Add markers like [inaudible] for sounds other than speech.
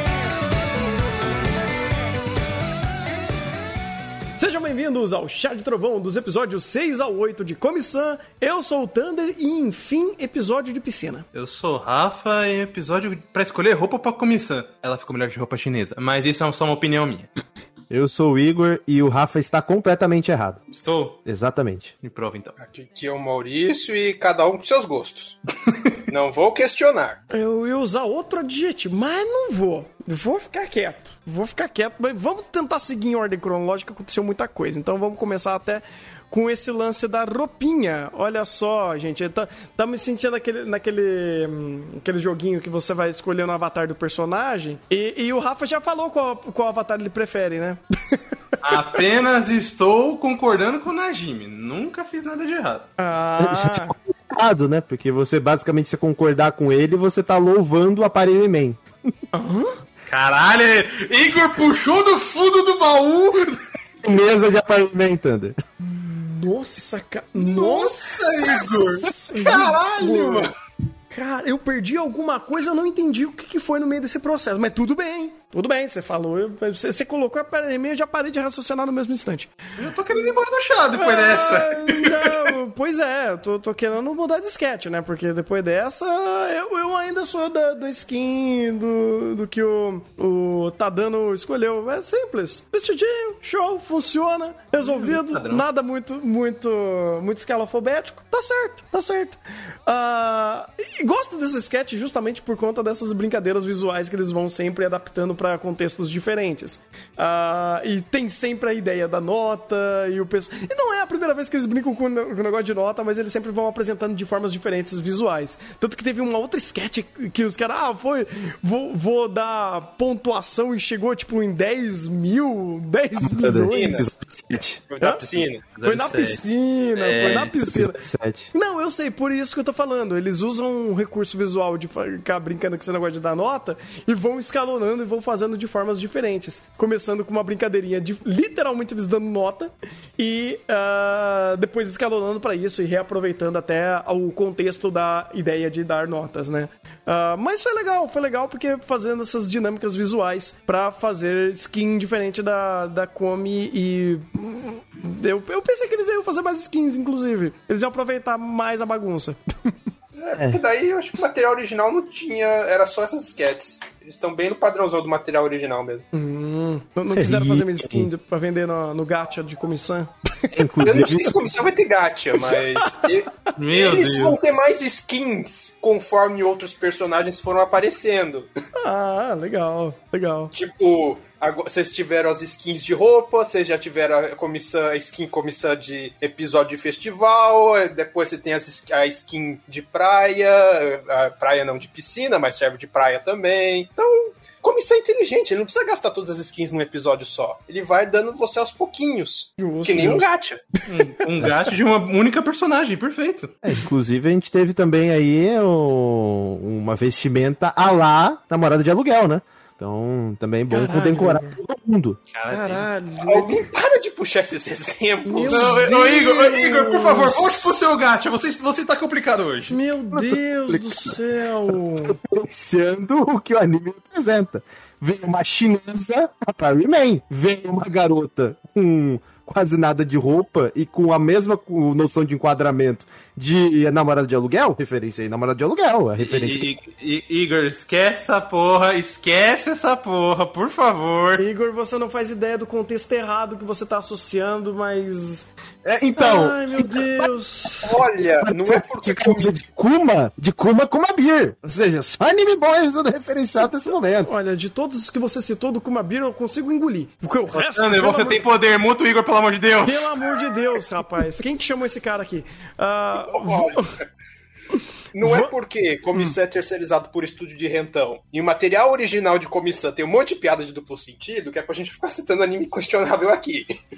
Sejam bem-vindos ao Chá de Trovão dos episódios 6 ao 8 de Comissão. Eu sou o Thunder e, enfim, episódio de piscina. Eu sou o Rafa e episódio para escolher roupa para Comissão. Ela ficou melhor de roupa chinesa, mas isso é só uma opinião minha. Eu sou o Igor e o Rafa está completamente errado. Estou? Exatamente. Me prova então. Aqui é o Maurício e cada um com seus gostos. [laughs] não vou questionar. Eu ia usar outro adjetivo, mas não vou. Vou ficar quieto. Vou ficar quieto, mas vamos tentar seguir em ordem cronológica, aconteceu muita coisa. Então vamos começar até com esse lance da roupinha. Olha só, gente, tá, tá me sentindo naquele, naquele hum, aquele joguinho que você vai escolhendo o avatar do personagem. E, e o Rafa já falou qual, qual avatar ele prefere, né? [laughs] Apenas estou concordando com o Najimi. Nunca fiz nada de errado. ah, Errado, né? Porque você basicamente se concordar com ele, você tá louvando o aparelho Man. Caralho, Igor puxou do fundo do baú. [laughs] Mesa de aparelho Man, Thunder. Nossa, ca... nossa, Igor. Caralho, mano. Cara, eu perdi alguma coisa, eu não entendi o que, que foi no meio desse processo. Mas tudo bem, tudo bem, você falou. eu- Você, você colocou a pandemia, eu já parei de raciocinar no mesmo instante. Eu tô querendo ir embora do chá depois dessa. Ah, não, pois é, eu tô, tô querendo mudar de sketch, né? Porque depois dessa, eu, eu ainda sou da, do skin, do, do que o, o Tadano escolheu. É simples. Vestidinho, show, funciona, resolvido. Nada muito, muito, muito escalafobético. Tá certo, tá certo. Ah, e gosto desse sketch justamente por conta dessas brincadeiras visuais que eles vão sempre adaptando pra contextos diferentes. Ah, e tem sempre a ideia da nota e o pessoal. E não é a primeira vez que eles brincam com o ne- com o negócio de nota, mas eles sempre vão apresentando de formas diferentes visuais. Tanto que teve uma outra sketch que os caras, ah, foi. Vou, vou dar pontuação e chegou tipo em 10 mil, 10 milhões. Foi Hã? piscina. Foi na piscina, foi na piscina. 17. Não, eu sei, por isso que eu tô falando. Eles usam um recurso visual de ficar brincando com esse negócio de dar nota e vão escalonando e vão fazendo de formas diferentes. Começando com uma brincadeirinha de literalmente eles dando nota e ah, depois escalonando pra isso e reaproveitando até o contexto da ideia de dar notas, né? Ah, mas foi legal, foi legal porque fazendo essas dinâmicas visuais pra fazer skin diferente da, da Komi e eu, eu pensei que eles iam fazer mais skins, inclusive. Eles iam aproveitar mais a bagunça. [laughs] É, porque daí eu acho que o material original não tinha. Era só essas sketches. Eles estão bem no padrãozão do material original mesmo. Hum, não, não quiseram fazer mais skin de- pra vender no, no gacha de comissão? [laughs] Eu não sei Inclusive, se a comissão vai ter gacha, mas. [laughs] Meu eles Deus. vão ter mais skins conforme outros personagens foram aparecendo. Ah, legal, legal. Tipo, agora, vocês tiveram as skins de roupa, vocês já tiveram a comissão, a skin comissão de episódio de festival, depois você tem as a skin de praia, a praia não de piscina, mas serve de praia também. Então, comissão é inteligente, ele não precisa gastar todas as skins num episódio só. Ele vai dando você aos pouquinhos. Justo, que nem um justo. gacha. Um gato de uma única personagem, perfeito. é, inclusive a gente teve também aí o- uma vestimenta a lá namorada de aluguel, né? Então, também bom Caralho. condecorar todo mundo. Caralho. Alguém para de puxar esses exemplos. Meu Não, ô, Igor, ô, Igor, por favor, volte pro seu gato. Você, você tá complicado hoje. Meu Deus do céu. Apreciando o que o anime representa. Vem uma chinesa, a Parry Man. Vem uma garota com quase nada de roupa e com a mesma noção de enquadramento de namorada de aluguel. Referência aí, namorada de aluguel. A referência I- I- Igor, esquece essa porra, esquece essa porra, por favor. Igor, você não faz ideia do contexto errado que você tá associando, mas. É, então, Ai, meu Deus. Olha, não é porque de camisa de Kuma, de Kuma Kuma Beer. Ou seja, só anime bom ajuda a referenciar nesse momento. Olha, de todos os que você citou do Kumabir, eu consigo engolir. Porque o resto. Você tem poder mútuo, Igor, pelo amor de Deus. Pelo amor de Deus, rapaz. Quem que chamou esse cara aqui? Ah, Não é porque comissão é terceirizado por estúdio de rentão e o material original de comissão tem um monte de piada de duplo sentido que é pra gente ficar citando anime questionável aqui.